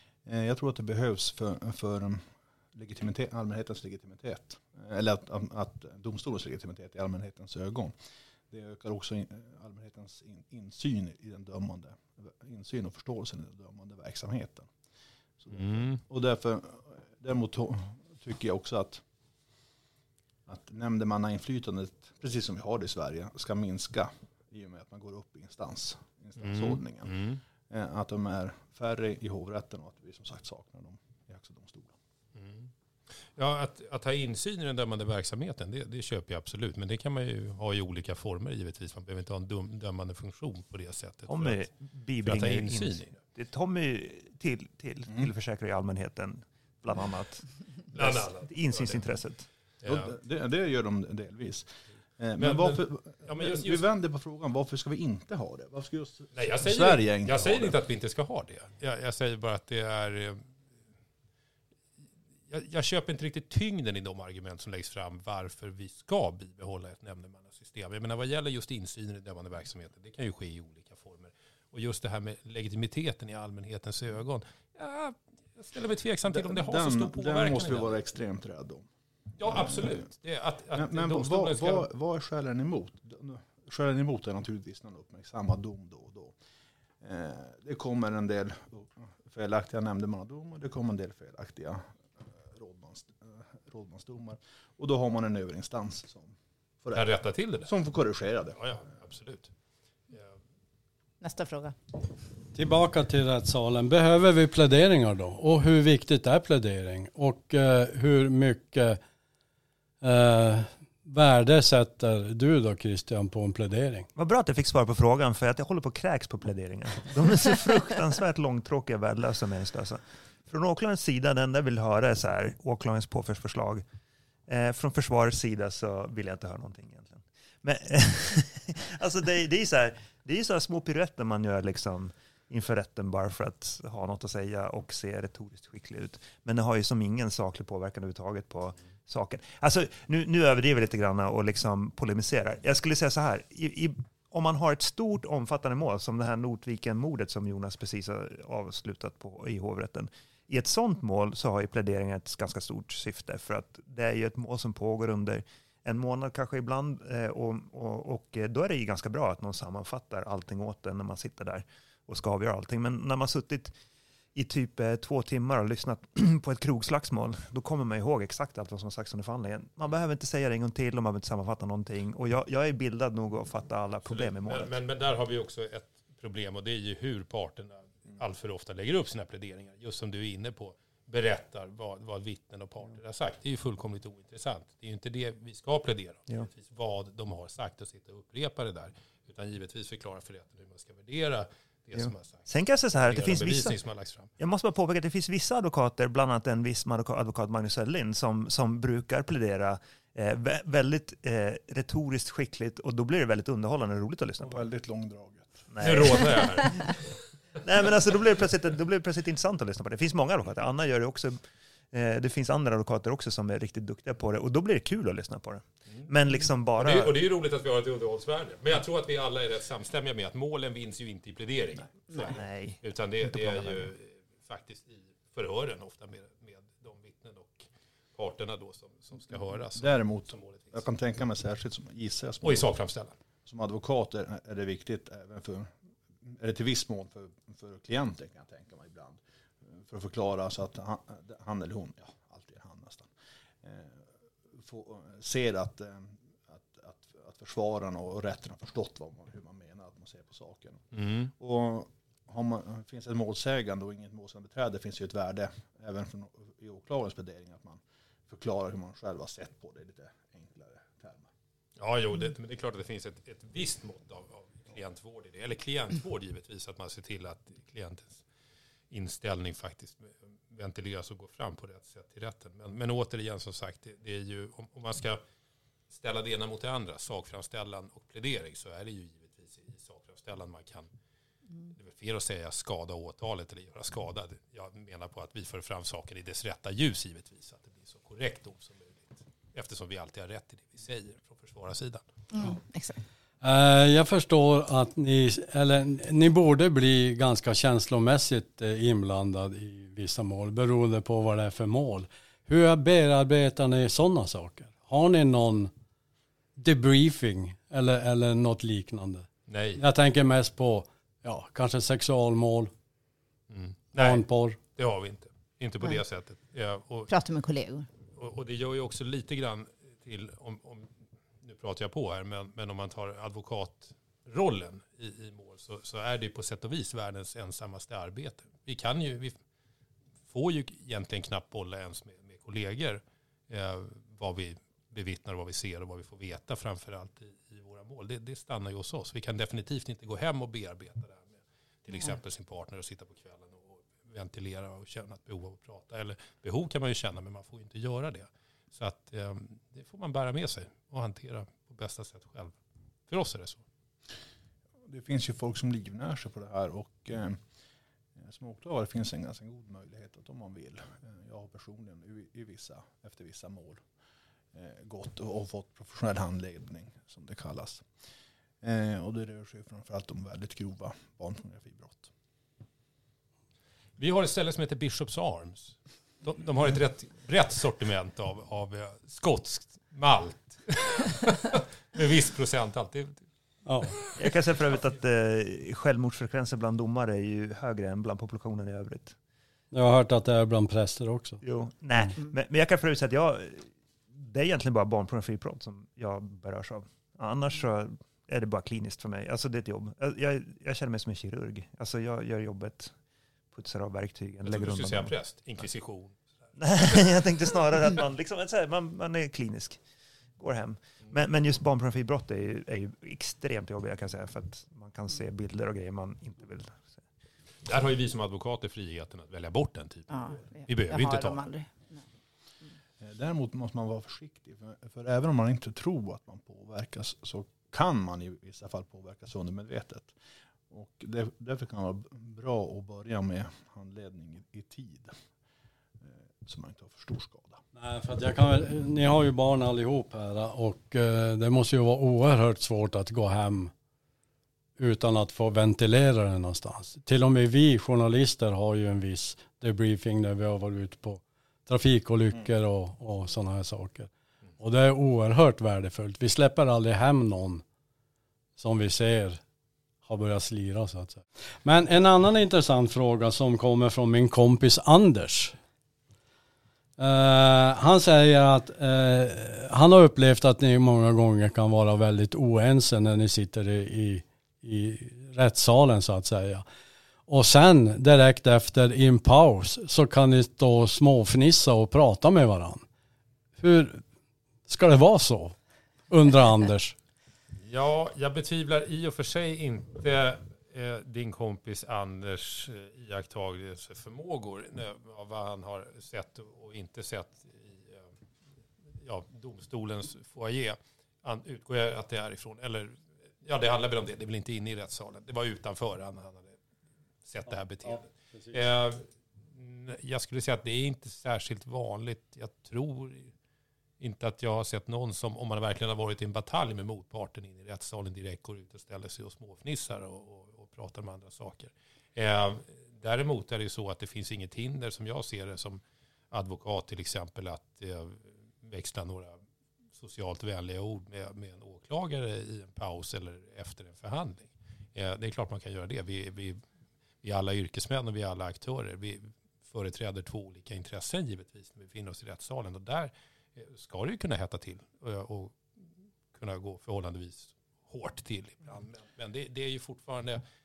Eh, Jag tror att det behövs för, för um, legitimitet, allmänhetens legitimitet. Eh, Eller att, att, domstolens legitimitet i allmänhetens ögon. Det ökar också in, allmänhetens in, insyn i den dömande, insyn och förståelsen i den dömande verksamheten. Mm. och därför, däremot to- tycker jag också att, att nämndemannainflytandet, precis som vi har det i Sverige, ska minska i och med att man går upp i instans, instansordningen. Mm. Eh, Att de är färre i hovrätten och att vi som sagt saknar dem i högsta domstolen. Mm. Ja, att, att ha insyn i den dömande verksamheten, det, det köper jag absolut. Men det kan man ju ha i olika former givetvis. Man behöver inte ha en dum, dömande funktion på det sättet. för Tommy att, för att bibringar ha insyn insyn. det. Tommy till, till, Mm. tillförsäkrar i allmänheten, bland annat, Bland annat. insynsintresset. Ja. Det, det gör de delvis. Eh, Men, Men- varför, Ja, men just- vi just- vänder på frågan, varför ska vi inte ha det? Varför ska just Nej, jag säger, Sverige inte jag säger inte att vi inte ska ha det. Jag, jag säger bara att det är... eh, Jag, jag köper inte riktigt tyngden i de argument som läggs fram varför vi ska bibehålla ett nämndemannasystem. Jag menar vad gäller just insyn i den dömande verksamheten, det kan ju ske i olika former. Och just det här med legitimiteten i allmänhetens ögon. Ja, jag ställer mig tveksam till om det har så stor den, påverkan. den måste vi vara extremt rädda om. Ja, absolut. Det att, att Men, men vad, ska... vad, vad är skälen emot? Skälen emot är naturligtvis någon uppmärksammad dom då och då. Eh, det kommer en del felaktiga nämndemannadomar, det kommer en del felaktiga eh, rådmans, eh, rådmansdomar. Och då har man en överinstans som får, Kan rätta till det där. som får korrigera det. Ja, ja, absolut. Ja. Nästa fråga. Tillbaka till rättssalen. Behöver vi pläderingar då? Och hur viktigt är plädering? Och eh, hur mycket eh, värde sätter du då Christian på en plädering? Vad bra att jag fick svar på frågan, för att jag håller på att kräks på pläderingar. De är så fruktansvärt långtråkiga, värdelösa och meningslösa. Från åklagarens sida, den där vill höra är så här, åklagarens påföljdsförslag. Eh, från försvarets sida så vill jag inte höra någonting egentligen. Men alltså det, det är så här, det är så små piruetter man gör liksom inför rätten bara för att ha något att säga och se retoriskt skicklig ut. Men det har ju som ingen saklig påverkan överhuvudtaget på saken. Alltså, nu, nu överdriver jag lite grann och liksom polemiserar. Jag skulle säga så här, i, i, om man har ett stort omfattande mål som det här Notviken-mordet som Jonas precis har avslutat på i hovrätten. I ett sådant mål så har ju pläderingen ett ganska stort syfte för att det är ju ett mål som pågår under en månad kanske ibland eh, och, och, och eh, då är det ju ganska bra att någon sammanfattar allting åt en när man sitter där och ska avgöra allting. Men när man suttit i typ eh, två timmar och lyssnat på ett krogslagsmål, då kommer man ihåg exakt allt vad som har sagts under förhandlingen. Man behöver inte säga det en gång till och man behöver inte sammanfatta någonting. Och jag, jag är bildad nog att fatta alla problem i målet. Men, men, men där har vi också ett problem och det är ju hur parterna alltför ofta lägger upp sina pläderingar. Just som du är inne på, berättar vad, vad vittnen och parter har sagt. Det är ju fullkomligt ointressant. Det är ju inte det vi ska plädera. Ja. Vad de har sagt och sitta och upprepa det där. Utan givetvis förklara för rätten hur man ska värdera det som har sagts. Sen kan jag säga så här, att det finns vissa, som har lagts fram. jag måste bara påpeka att det finns vissa advokater, bland annat en viss advokat, Magnus Söderlind, som, som brukar plädera eh, vä- väldigt eh, retoriskt skickligt och då blir det väldigt underhållande och roligt att lyssna Och på. väldigt långdraget. Nu Nej. rådnar jag här. Nej men alltså då blir, det plötsligt, då blir det plötsligt intressant att lyssna på det. Det finns många advokater, Anna gör det också. Eh, det finns andra advokater också som är riktigt duktiga på det och då blir det kul att lyssna på det. Men liksom Och bara... det, är- och det är ju roligt att vi har ett underhållsvärde. Men jag tror att vi alla är rätt samstämmiga med att målen vinns ju inte i plädering. Nej. Utan det, det är ju faktiskt i förhören ofta med, med parterna då som, som ska höras. Däremot, Som målet finns. jag kan tänka mig särskilt som gissar Och i sakframställan. som advokat är, är det viktigt även för, är det till viss mån för, för klienten kan jag tänka mig ibland. För att förklara så att han, han eller hon, ja alltid han nästan, eh, får, ser att, eh, att, att, att försvararen och rätten har förstått vad man, hur man menar att man ser på saken. Mm. Och har man, finns det ett målsägande och inget målsägandebiträde finns ju ett värde även från, i åklagarens plädering att man förklarar hur man själv har sett på det i lite enklare termer. Ja, jo, det, men det är klart att det finns ett, ett visst mått av, av klientvård i det. Eller klientvård givetvis, att man ser till att klientens inställning faktiskt ventileras och går fram på rätt sätt till rätten. Men, men återigen som sagt, det, det är ju, om, om man ska ställa det ena mot det andra, sakframställan och plädering, så är det ju givetvis i sakframställan man kan det är väl fel att säga skada åtalet eller göra skada. Jag menar på att vi för fram saker i dess rätta ljus givetvis. Så att det blir så korrekt dom som möjligt. Eftersom vi alltid har rätt i det vi säger från försvararsidan. Mm, exakt. Eh, Jag förstår att ni, eller ni borde bli ganska känslomässigt eh, inblandad i vissa mål beroende på vad det är för mål. Hur bearbetar ni sådana saker? Har ni någon debriefing eller, eller något liknande? Nej. Jag tänker mest på ja, kanske sexualmål, Mm. Nej, barnporr. det har vi inte. Inte på Nej. det sättet. Ja, och, Prata med kollegor. och, och det gör ju också lite grann till, om, om, pratar jag på här, men, men om man tar advokatrollen i, i mål så, så är det på sätt och vis världens ensammaste arbete. Vi kan ju, vi får ju egentligen knappt bolla ens med, med kollegor eh, vad vi bevittnar vad vi ser och vad vi får veta framförallt i, i våra mål. Det, det stannar ju hos oss. Vi kan definitivt inte gå hem och bearbeta det här med till exempel sin partner och sitta på kvällen och ventilera och känna ett behov av att prata. Eller behov kan man ju känna men man får ju inte göra det. Så att eh, det får man bära med sig och hantera på bästa sätt själv. För oss är det så. Det finns ju folk som livnär sig på det här och eh, som åklagare finns en ganska god möjlighet att om man vill. Eh, jag har personligen i, vissa, efter vissa mål eh, gått och, fått professionell handledning som det kallas. Eh, och det rör sig framförallt om väldigt grova barnpornografibrott. Vi har ett ställe som heter Bishops Arms. De, de har ett rätt brett sortiment av, av eh, skotskt malt. Med viss procent alltid. Ja. Jag kan säga för övrigt att eh, självmordsfrekvensen bland domare är ju högre än bland populationen i övrigt. Jag har hört att det är bland präster också. Jo. Nej, Mm. men, men jag kan för övrigt säga att jag, det är egentligen bara barnpornografibrott som jag berörs av. Annars så är det bara kliniskt för mig. Alltså det är ett jobb. Jag, jag, känner mig som en kirurg. Alltså jag gör jobbet, putsar av verktygen, Jag lägger trodde du skulle undan säga dem. präst. Inkvisition. Nej, jag tänkte snarare att man, liksom, så här, man, man är klinisk, går hem. Men, men just barnpornografibrott är ju, är ju extremt jobbigt jag kan säga för att man kan se bilder och grejer man inte vill se. Där har ju vi som advokater friheten att välja bort den typen. Ja, Vi behöver inte ta de det. aldrig. Eh, Däremot måste man vara försiktig. För, för även om man inte tror att man påverkas så kan man i vissa fall påverkas undermedvetet. Och det, därför kan det vara bra att börja med handledning i, i tid. Så man inte har för stor skada. Nej, för att jag kan, väl- ni har ju barn allihop här och eh, det måste ju vara oerhört svårt att gå hem utan att få ventilera det någonstans. Till och med vi journalister har ju en viss debriefing när vi har varit ute på trafikolyckor och, och sådana här saker. Och det är oerhört värdefullt. Vi släpper aldrig hem någon som vi ser har börjat slira så att säga. Men en annan intressant fråga som kommer från min kompis Anders. Eh, han säger att uh, han har upplevt att ni många gånger kan vara väldigt oense när ni sitter i, i, i rättssalen så att säga. Och sen direkt efter i en paus så kan ni stå och småfnissa och prata med varandra. Hur ska det vara så? Undrar Anders. Ja, jag betvivlar i och för sig inte eh, din kompis Anders eh, iakttagelseförmågor eh, av vad han har sett och inte sett i eh, ja, domstolens foyer. Han utgår jag att det är ifrån. Eller, ja, det handlar väl om det. Det är väl inte inne i rättssalen. Det var utanför han, han hade sett det här beteendet. Eh, n- jag skulle säga att det är inte särskilt vanligt. Jag tror inte att jag har sett någon som, om man verkligen har varit i en batalj med motparten in i rättssalen direkt går ut och ställer sig och småfnissar och, och pratar om andra saker. Eh, däremot är det ju så att det finns inget hinder som jag ser det som advokat till exempel att eh, växla några socialt vänliga ord med, med en åklagare i en paus eller efter en förhandling. Eh, det är klart man kan göra det. Vi, vi, vi är alla yrkesmän och vi är alla aktörer. Vi företräder två olika intressen givetvis när vi befinner oss i rättssalen. Och där eh, ska det ju kunna hetta till eh, och, kunna gå förhållandevis hårt till ibland. Men, men det, det är ju fortfarande,